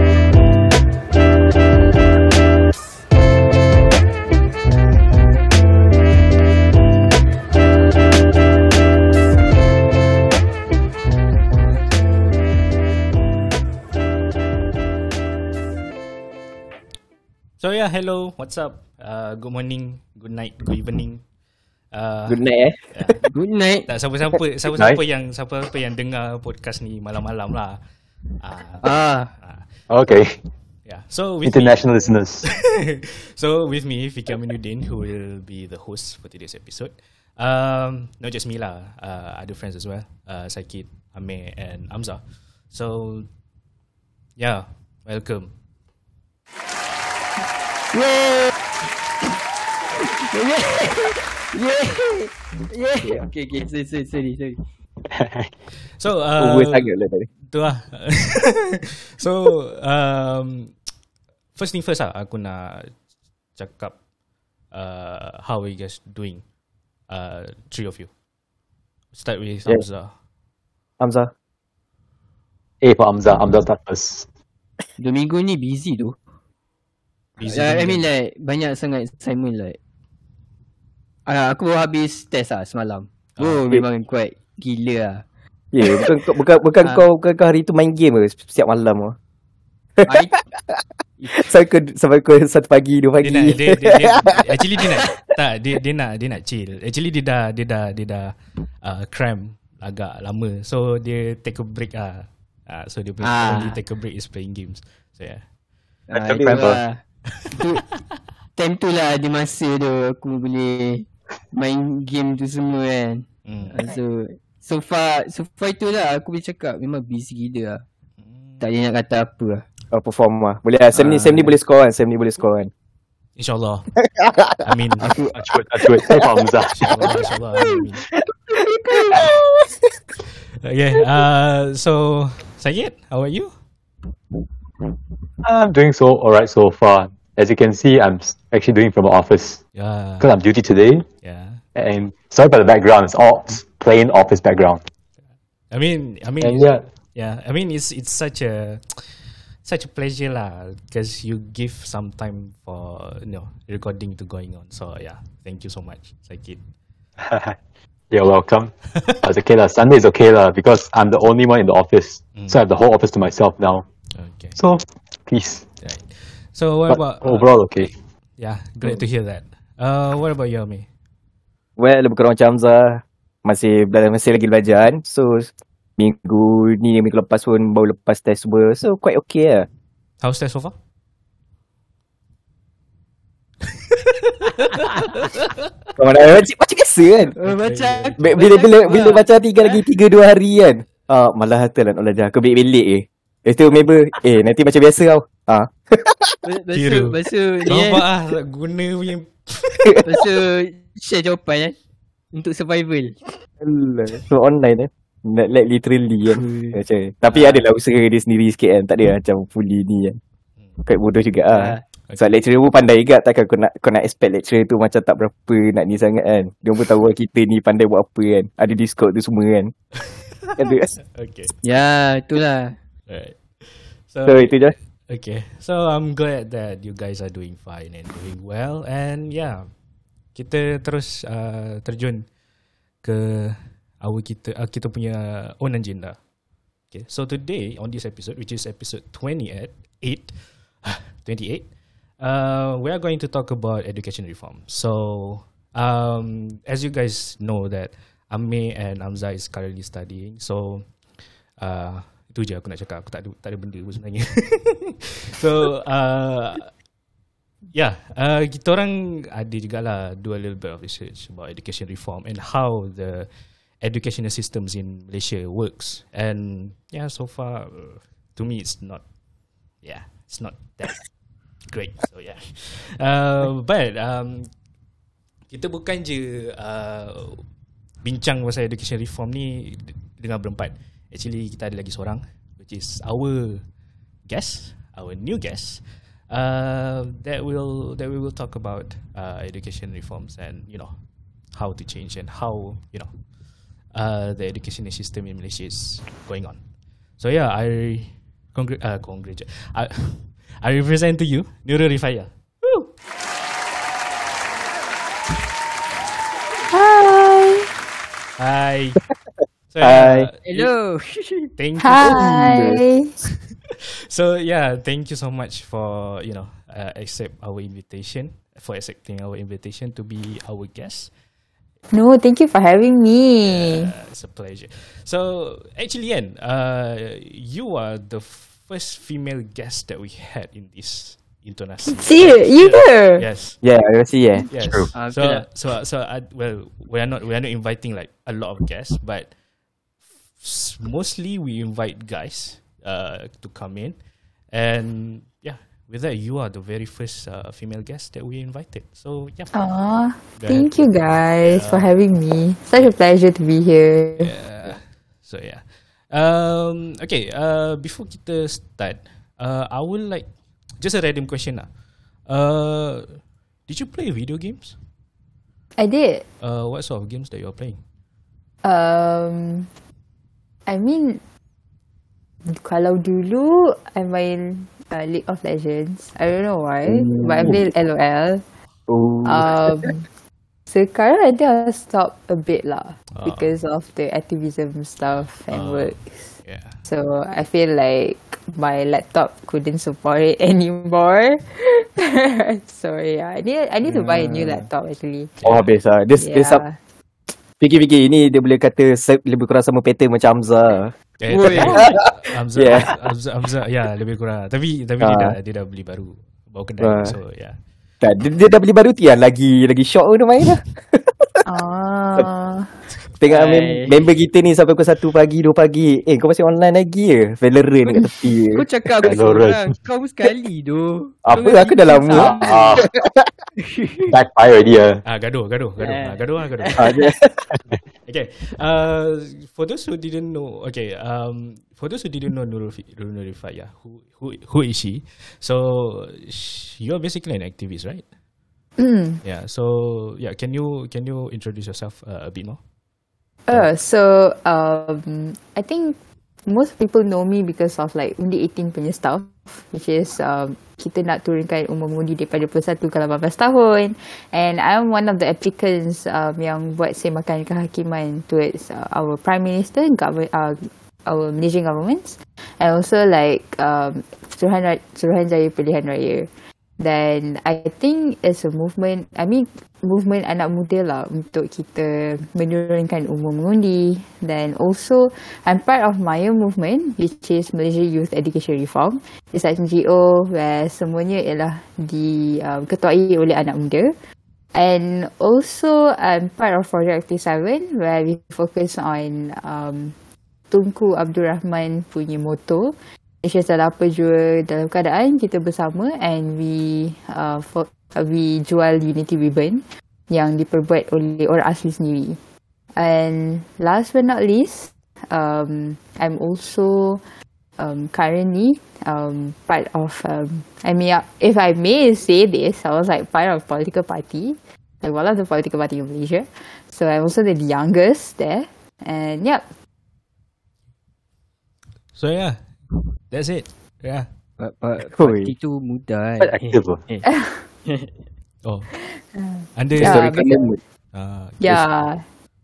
Yeah, hello, what's up? Uh, good morning, good night, good evening. Uh, Good night eh. Good night. tak siapa-siapa siapa-siapa yang siapa-siapa yang dengar podcast ni malam-malam lah. Uh, Ah, Okay, yeah. So with me, international listeners. so with me, Fiki Aminuddin, who will be the host for today's episode. Um, not just me lah, uh, other friends as well. Uh, Sakit, Amir, and Amza. So, yeah, welcome. Yeah. Yeah. Yeah. Yeah. Okay, okay. Sorry, sorry, sorry. sorry. So, uh, Over sangat lah tadi. Tu lah. so, um, first thing first lah, aku nak cakap uh, how are you guys doing? Uh, three of you. Start with Yeah. Hamza. Hamzah. A for Amza. Amza start first. Dua minggu ni busy tu. Busy Uh, I mean like banyak sangat assignment like. Uh, aku baru habis test lah semalam. Oh, memang quite gila lah. Ya, yeah, bukan bukan bukan Ah. kau bukan kau hari tu main game ke setiap malam ke? I, Sampai kau sampai kau satu pagi, dua dia pagi. nak dia, dia, dia, actually dia nak tak dia dia nak dia nak chill. Actually dia dah dia dah dia dah uh, cram agak lama. So dia take a break ah. Uh, so dia play, Ah. only take a break is playing games. So yeah. uh, itu. Lah. tu, time tu lah di masa tu aku boleh main game tu semua kan. Mm. Uh, so so far so far itulah aku boleh cakap memang busy gila lah. Tak boleh nak kata apa lah. Oh, perform lah. Boleh lah. Sam ni, Ah. Sam ni boleh score kan. Sam ni boleh score kan. InsyaAllah. Amin. Touch wood, touch wood. A for Amza. InsyaAllah, insyaAllah. Amin. Okay, uh, so Syed, how are you? I'm doing so alright so far. As you can see, I'm actually doing from the office Yeah, because I'm duty today. yeah. And sorry for the background. It's all plain office background. I mean, I mean, And yeah, yeah. I mean, it's it's such a such a pleasure lah because you give some time for you know recording to going on. So yeah, thank you so much, Syed. you're welcome. It's okay lah. Sunday is okay lah because I'm the only one in the office, mm. so I have the whole office to myself now. Okay, So peace. So what But about? uh, overall, okay. yeah, glad to hear that. Uh, what about you, Ami? Well, lebih kurang macam Hamzah. Masih, masih lagi belajar kan. So, minggu ni, minggu lepas pun baru lepas test semua. So, quite okay lah. How's that so far? Kau mana macam, macam biasa kan. Oh, macam Bila, bila, bila, baca tiga lagi, tiga dua hari kan. Ah, malah hati lah nak belajar. Kau belik-belik eh. Lepas tu member, eh nanti macam biasa kau. Ah, Lepas Kira. ni kan, Nampak ah guna punya tu share jawapan kan. Untuk survival. Alah, so online eh. Like, like literally kan. Macam, tapi ada lah usaha dia sendiri sikit kan. Tak ada lah macam fully ni kan. Quite bodoh juga ah. Ah. Sebab lecturer pun pandai juga takkan kau nak kau nak expect lecturer tu macam tak berapa nak ni sangat kan. Dia pun tahu kita ni pandai buat apa kan. Ada Discord tu semua kan. ada. Okay. Ya, itulah. Right. So itu je. Okay, so I'm glad that you guys are doing fine and doing well, and yeah, kita terus uh, terjun ke our kita uh, kita punya own agenda. Okay, so today on this episode, which is episode 28, 8, 28, uh, we are going to talk about education reform. So, um, as you guys know that Ame and Amza is currently studying, so uh, itu je aku nak cakap. Aku tak ada, tak ada benda pun sebenarnya. so, uh, yeah, uh, kita orang ada jugalah do a little bit of research about education reform and how the educational systems in Malaysia works. And yeah, so far, uh, to me, it's not, yeah, it's not that great. So yeah, uh, but um, kita bukan je uh, bincang pasal education reform ni dengan berempat. Actually kita ada lagi seorang which is our guest, our new guest. Uh, that will that we will talk about uh, education reforms and you know how to change and how you know uh, the education system in Malaysia is going on. So yeah, I congr- uh, congratulate. I I represent to you Nurul Rifaya. Woo! Hi. Hi. So, Hi. uh, Hello. Thank you. Hi. So yeah, thank you so much for you know uh, accept our invitation for accepting our invitation to be our guest. No, thank you for having me. Uh, it's a pleasure. So actually, Ian, uh, you are the first female guest that we had in this intonasi. See you, you here. Yes. Yeah, I see yeah. Yes. True. Ah, So betul lah. so so uh, well, we are not we are not inviting like a lot of guests, but s- mostly we invite guys uh, to come in, and yeah, with that you are the very first uh, female guest that we invited. So yeah. Aw, Go thank you guys for having me. Such a pleasure to be here. Yeah. So yeah. Um. Okay. Uh. Before kita start, uh, I would like just a random question lah. Uh, did you play video games? I did. Uh, what sort of games that you are playing? Um, I mean, kalau dulu I main uh, League of Legends. I don't know why, but I play LOL. Oh, Um, sekarang I think I'll stop a bit lah Ah. because of the activism stuff and Ah. work. Yeah. So I feel like my laptop couldn't support it anymore. so yeah, I need I need to buy a new laptop actually. oh habis lah. Dia, dia sub, Yeah. Fikir-fikir ini dia boleh kata lebih kurang sama pattern macam Hamzah. Eh, tapi Hamzah, Yeah. Hamzah, Hamzah, ya lebih kurang. Tapi tapi Ah. dia dah dia dah beli baru, baru kedai. Ah. So yeah. Tak, dia, dia dah beli baru Tian lagi lagi shock dia main lah. Ah, Tengok Hai. mem- member kita ni sampai pukul 1 pagi, 2 pagi. Eh kau masih online lagi ke? Valorant kat tepi. Kau cakap aku seorang. Kau sekali tu. Apa aku dah lama. Ah, backfire already. Uh. Ah gaduh, gaduh, gaduh. Ah, gaduh ah, gaduh. Ah, dia- Okay. Uh, for those who didn't know, okay. Um, for those who didn't know Nurul Nurul Rifaya, who who who is she? So sh- you are basically an activist, right? mm. Yeah. So yeah, can you can you introduce yourself uh, a bit more? Uh, so um, I think most people know me because of like Undi 18 punya stuff, which is um, kita nak turunkan umur mengundi daripada 21 ke 18 tahun. And I'm one of the applicants um, yang buat semakan kehakiman towards uh, our Prime Minister, government, uh, our Malaysian governments, and also like um, Suruhan, Suruhanjaya Pilihan Raya. Then I think it's a movement, I mean movement anak muda lah untuk kita menurunkan umur mengundi. Then also I'm part of Maya movement which is Malaysia Youth Education Reform. It's an NGO where semuanya ialah diketuai oleh anak muda. And also I'm part of Project 57 where we focus on um, Tunku Abdul Rahman punya moto Malaysia adalah apa jua dalam keadaan kita bersama and we uh, for, uh, we jual Unity Ribbon yang diperbuat oleh orang asli sendiri. And last but not least, um, I'm also um, currently um, part of, um, I mean, if I may say this, I was like part of political party, like one of the political party in Malaysia. So I'm also the youngest there. And yep, So yeah, that's it. Yeah. Pa- pa- Oi. Parti tu mudah Quite kan. active. uh. Oh. Under Yeah, Historical moment. uh, yeah,